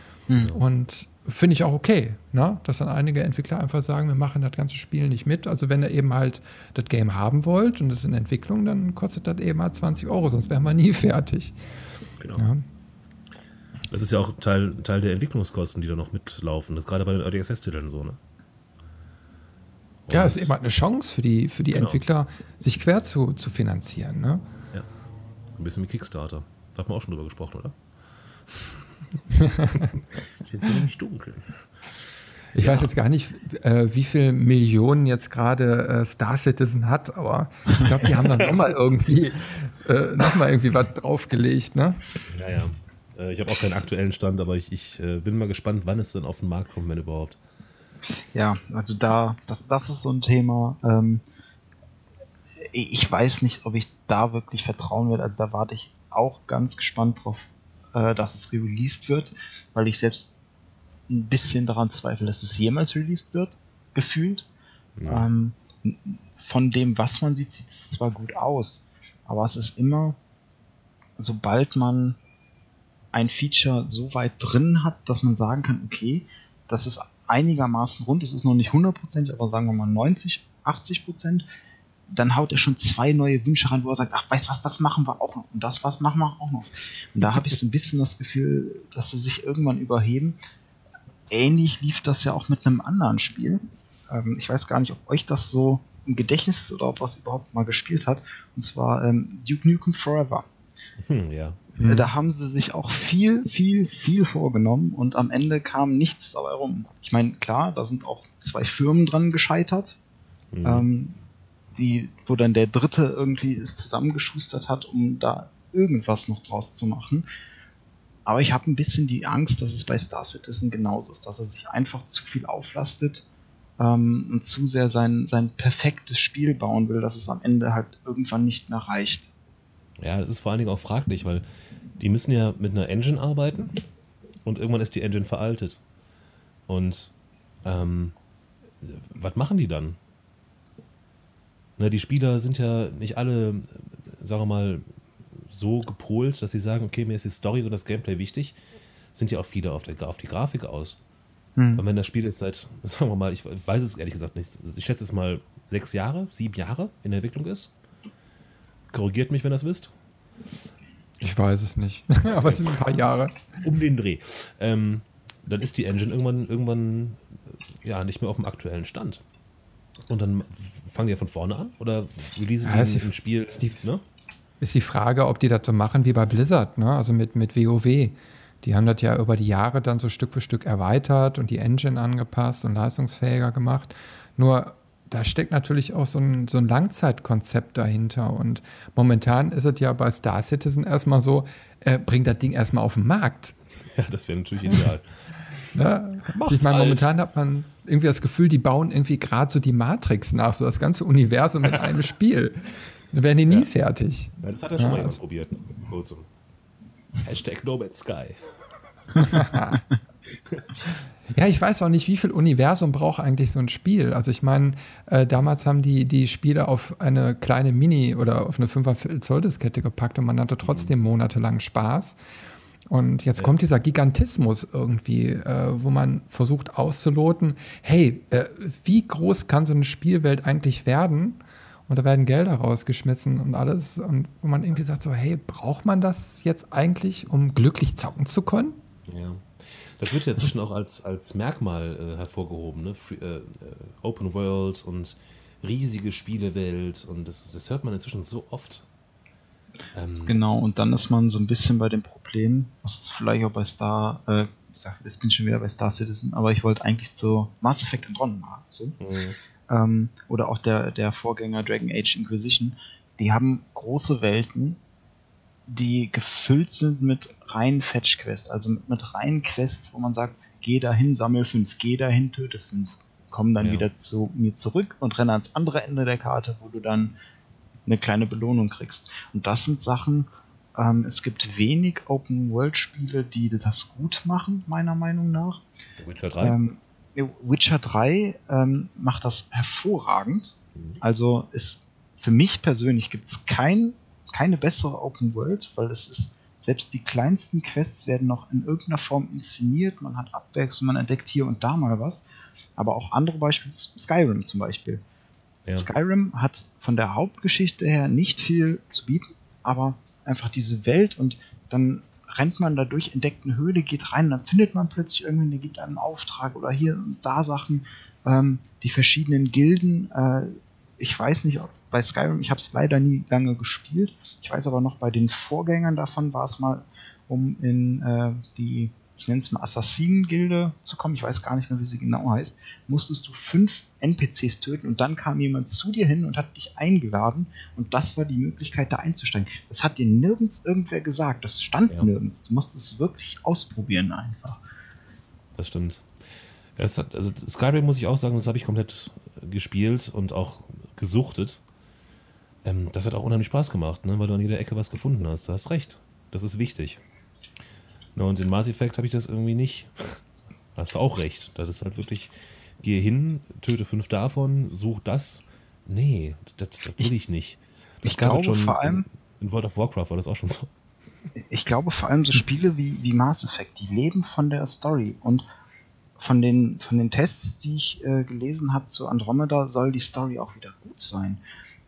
Mhm. Und finde ich auch okay, ne? dass dann einige Entwickler einfach sagen, wir machen das ganze Spiel nicht mit. Also wenn ihr eben halt das Game haben wollt und es ist in Entwicklung, dann kostet das eben mal 20 Euro, sonst wären wir nie fertig. Genau. Ja. Das ist ja auch Teil, Teil der Entwicklungskosten, die da noch mitlaufen. Das ist gerade bei den Early Access-Titeln so, ne? Und ja, es ist eben halt eine Chance für die, für die genau. Entwickler, sich quer zu, zu finanzieren, ne? Ja. Ein bisschen wie Kickstarter. Da hat man auch schon drüber gesprochen, oder? Steht so nämlich dunkel. Ich ja. weiß jetzt gar nicht, äh, wie viele Millionen jetzt gerade äh, Star Citizen hat, aber ich glaube, die haben dann nochmal irgendwie, äh, noch irgendwie was draufgelegt, ne? Ja, ja. Äh, ich habe auch keinen aktuellen Stand, aber ich, ich äh, bin mal gespannt, wann es denn auf den Markt kommt, wenn überhaupt. Ja, also da, das, das ist so ein Thema. Ähm, ich weiß nicht, ob ich da wirklich vertrauen werde. Also da warte ich auch ganz gespannt drauf, äh, dass es released wird, weil ich selbst ein bisschen daran zweifle, dass es jemals released wird, gefühlt. Ja. Ähm, von dem, was man sieht, sieht es zwar gut aus, aber es ist immer, sobald man ein Feature so weit drin hat, dass man sagen kann, okay, das ist einigermaßen rund, es ist noch nicht 100%, aber sagen wir mal 90, 80%, dann haut er schon zwei neue Wünsche rein, wo er sagt, ach, weißt du was, das machen wir auch noch und das was machen wir auch noch. Und da habe ich so ein bisschen das Gefühl, dass sie sich irgendwann überheben. Ähnlich lief das ja auch mit einem anderen Spiel. Ähm, ich weiß gar nicht, ob euch das so im Gedächtnis ist oder ob was überhaupt mal gespielt hat. Und zwar ähm, Duke Nukem Forever. Hm, ja. Mhm. Da haben sie sich auch viel, viel, viel vorgenommen und am Ende kam nichts dabei rum. Ich meine, klar, da sind auch zwei Firmen dran gescheitert, mhm. ähm, die, wo dann der dritte irgendwie es zusammengeschustert hat, um da irgendwas noch draus zu machen. Aber ich habe ein bisschen die Angst, dass es bei Star Citizen genauso ist, dass er sich einfach zu viel auflastet ähm, und zu sehr sein, sein perfektes Spiel bauen will, dass es am Ende halt irgendwann nicht mehr reicht. Ja, das ist vor allen Dingen auch fraglich, weil die müssen ja mit einer Engine arbeiten und irgendwann ist die Engine veraltet. Und ähm, was machen die dann? Ne, die Spieler sind ja nicht alle, sagen wir mal, so gepolt, dass sie sagen, okay, mir ist die Story und das Gameplay wichtig. Sind ja auch viele auf, der, auf die Grafik aus. Hm. Und wenn das Spiel jetzt seit, sagen wir mal, ich weiß es ehrlich gesagt nicht, ich schätze es mal sechs Jahre, sieben Jahre in der Entwicklung ist. Korrigiert mich, wenn ihr das wisst. Ich weiß es nicht, aber es sind ein paar Jahre. Um den Dreh. Ähm, dann ist die Engine irgendwann, irgendwann ja, nicht mehr auf dem aktuellen Stand. Und dann fangen die ja von vorne an? Oder releasen ja, die ein Spiel? Ist die, ne? ist die Frage, ob die das so machen wie bei Blizzard, ne? also mit, mit WoW. Die haben das ja über die Jahre dann so Stück für Stück erweitert und die Engine angepasst und leistungsfähiger gemacht. Nur da steckt natürlich auch so ein, so ein Langzeitkonzept dahinter. Und momentan ist es ja bei Star Citizen erstmal so, äh, bringt das Ding erstmal auf den Markt. Ja, das wäre natürlich ideal. ne? also ich meine, momentan hat man irgendwie das Gefühl, die bauen irgendwie gerade so die Matrix nach, so das ganze Universum mit einem Spiel. Dann werden die nie ja. fertig. Ja, das hat er schon ja. mal ausprobiert. Also. Hashtag Nomad Sky. ja, ich weiß auch nicht, wie viel Universum braucht eigentlich so ein Spiel. Also ich meine, äh, damals haben die die Spiele auf eine kleine Mini- oder auf eine 5 Zoll Diskette gepackt und man hatte trotzdem monatelang Spaß. Und jetzt ja. kommt dieser Gigantismus irgendwie, äh, wo man versucht auszuloten, hey, äh, wie groß kann so eine Spielwelt eigentlich werden? Und da werden Gelder rausgeschmissen und alles. Und wo man irgendwie sagt so, hey, braucht man das jetzt eigentlich, um glücklich zocken zu können? Ja. Das wird ja inzwischen auch als, als Merkmal äh, hervorgehoben, ne? Free, äh, äh, Open World und riesige Spielewelt und das, das hört man inzwischen so oft. Ähm, genau, und dann ist man so ein bisschen bei dem Problem, was ist vielleicht auch bei Star, äh, ich sag, jetzt bin ich schon wieder bei Star Citizen, aber ich wollte eigentlich zu Mass Effect Andromeda, so. Mhm. Ähm, oder auch der, der Vorgänger Dragon Age Inquisition, die haben große Welten, die gefüllt sind mit reinen Fetch-Quests, also mit, mit reinen Quests, wo man sagt, geh dahin, sammel fünf, geh dahin, töte fünf, komm dann ja. wieder zu mir zurück und renne ans andere Ende der Karte, wo du dann eine kleine Belohnung kriegst. Und das sind Sachen, ähm, es gibt wenig Open-World-Spiele, die das gut machen, meiner Meinung nach. Witcher 3? Ähm, Witcher 3 ähm, macht das hervorragend. Mhm. Also ist für mich persönlich gibt es kein, keine bessere Open World, weil es ist selbst die kleinsten Quests werden noch in irgendeiner Form inszeniert. Man hat Abwechslung, man entdeckt hier und da mal was. Aber auch andere Beispiele, Skyrim zum Beispiel. Ja. Skyrim hat von der Hauptgeschichte her nicht viel zu bieten, aber einfach diese Welt und dann rennt man da durch, entdeckt eine Höhle, geht rein, dann findet man plötzlich irgendwie, der gibt einen Auftrag oder hier und da Sachen, ähm, die verschiedenen Gilden. Äh, ich weiß nicht, ob bei Skyrim, ich habe es leider nie lange gespielt. Ich weiß aber noch, bei den Vorgängern davon war es mal, um in äh, die ich nenne es mal Assassinen-Gilde zu kommen, ich weiß gar nicht mehr, wie sie genau heißt, musstest du fünf NPCs töten und dann kam jemand zu dir hin und hat dich eingeladen und das war die Möglichkeit, da einzusteigen. Das hat dir nirgends irgendwer gesagt, das stand ja. nirgends. Du musst es wirklich ausprobieren einfach. Das stimmt. Hat, also Skyrim muss ich auch sagen, das habe ich komplett gespielt und auch gesuchtet. Ähm, das hat auch unheimlich Spaß gemacht, ne? weil du an jeder Ecke was gefunden hast. Du hast recht. Das ist wichtig. Na, und in Mass Effect habe ich das irgendwie nicht. Hast du auch recht. Das ist halt wirklich, gehe hin, töte fünf davon, such das. Nee, das, das will ich nicht. Das ich glaube schon vor allem. In, in World of Warcraft war das auch schon so. Ich glaube vor allem so Spiele wie, wie Mass Effect, die leben von der Story. Und von den, von den Tests, die ich äh, gelesen habe zu Andromeda, soll die Story auch wieder gut sein.